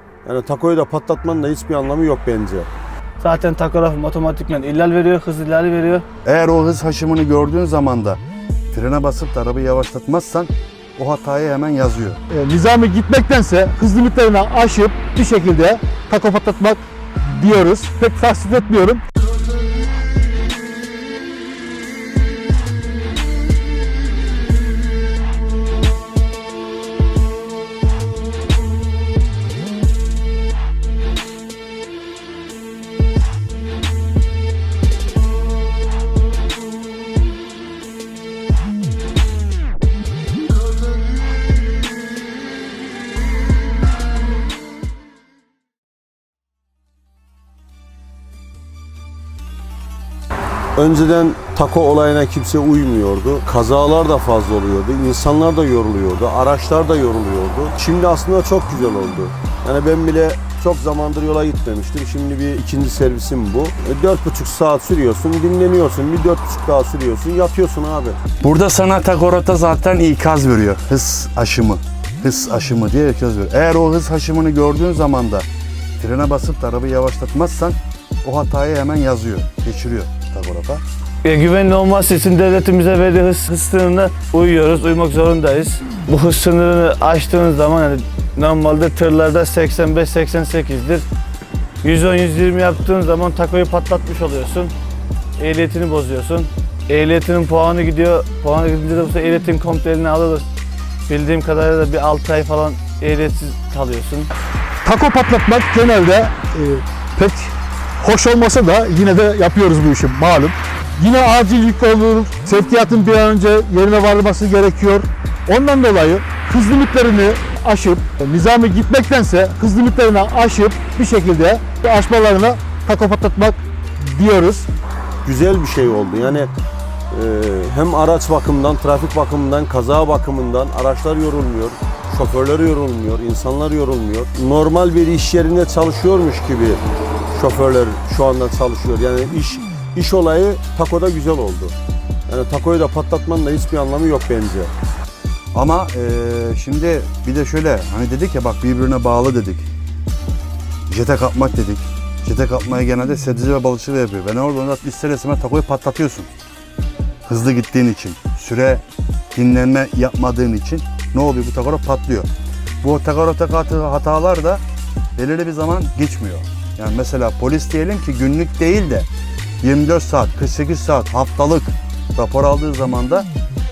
Yani takoyu da patlatmanın da hiçbir anlamı yok bence. Zaten takografım otomatikman illal veriyor, hız illali veriyor. Eğer o hız haşımını gördüğün zaman da frene basıp da arabayı yavaşlatmazsan o hatayı hemen yazıyor. E, nizami gitmektense hız limitlerini aşıp bir şekilde tako patlatmak diyoruz. Pek tasvip etmiyorum. Önceden tako olayına kimse uymuyordu. Kazalar da fazla oluyordu. insanlar da yoruluyordu. Araçlar da yoruluyordu. Şimdi aslında çok güzel oldu. Yani ben bile çok zamandır yola gitmemiştim. Şimdi bir ikinci servisim bu. E, Dört buçuk saat sürüyorsun, dinleniyorsun. Bir dört buçuk daha sürüyorsun, yatıyorsun abi. Burada sana Tagora'da zaten ikaz veriyor. Hız aşımı. Hız aşımı diye ikaz veriyor. Eğer o hız aşımını gördüğün zaman da frene basıp da arabayı yavaşlatmazsan o hatayı hemen yazıyor, geçiriyor Tagora'da. E, güvenli olması için devletimize verdiği hız, hız sınırına uyuyoruz, uymak zorundayız. Bu hız sınırını aştığınız zaman yani normalde tırlarda 85-88'dir. 110-120 yaptığın zaman takoyu patlatmış oluyorsun. Ehliyetini bozuyorsun. Ehliyetinin puanı gidiyor. Puanı gidince de bu sefer ehliyetin komple eline alırız. Bildiğim kadarıyla da bir 6 ay falan ehliyetsiz kalıyorsun. Tako patlatmak genelde e, pek hoş olmasa da yine de yapıyoruz bu işi malum. Yine acil yük olur, sevkiyatın bir an önce yerine varılması gerekiyor. Ondan dolayı hız limitlerini aşıp, nizami gitmektense hız limitlerini aşıp bir şekilde aşmalarına tako patlatmak diyoruz. güzel bir şey oldu. Yani e, hem araç bakımından, trafik bakımından, kaza bakımından araçlar yorulmuyor, şoförler yorulmuyor, insanlar yorulmuyor. Normal bir iş yerinde çalışıyormuş gibi şoförler şu anda çalışıyor. Yani iş iş olayı takoda güzel oldu. Yani takoyu da patlatmanın da hiçbir anlamı yok bence. Ama eee, şimdi bir de şöyle hani dedik ya bak birbirine bağlı dedik. Jete kapmak dedik. Jete kapmayı genelde sebze ve balıkçılar yapıyor. Ben orada ister istemez takoyu patlatıyorsun. Hızlı gittiğin için, süre dinlenme yapmadığın için ne oluyor bu takora patlıyor. Bu takarotaka hatalar da belirli bir zaman geçmiyor. Yani mesela polis diyelim ki günlük değil de 24 saat, 48 saat, haftalık rapor aldığı zaman da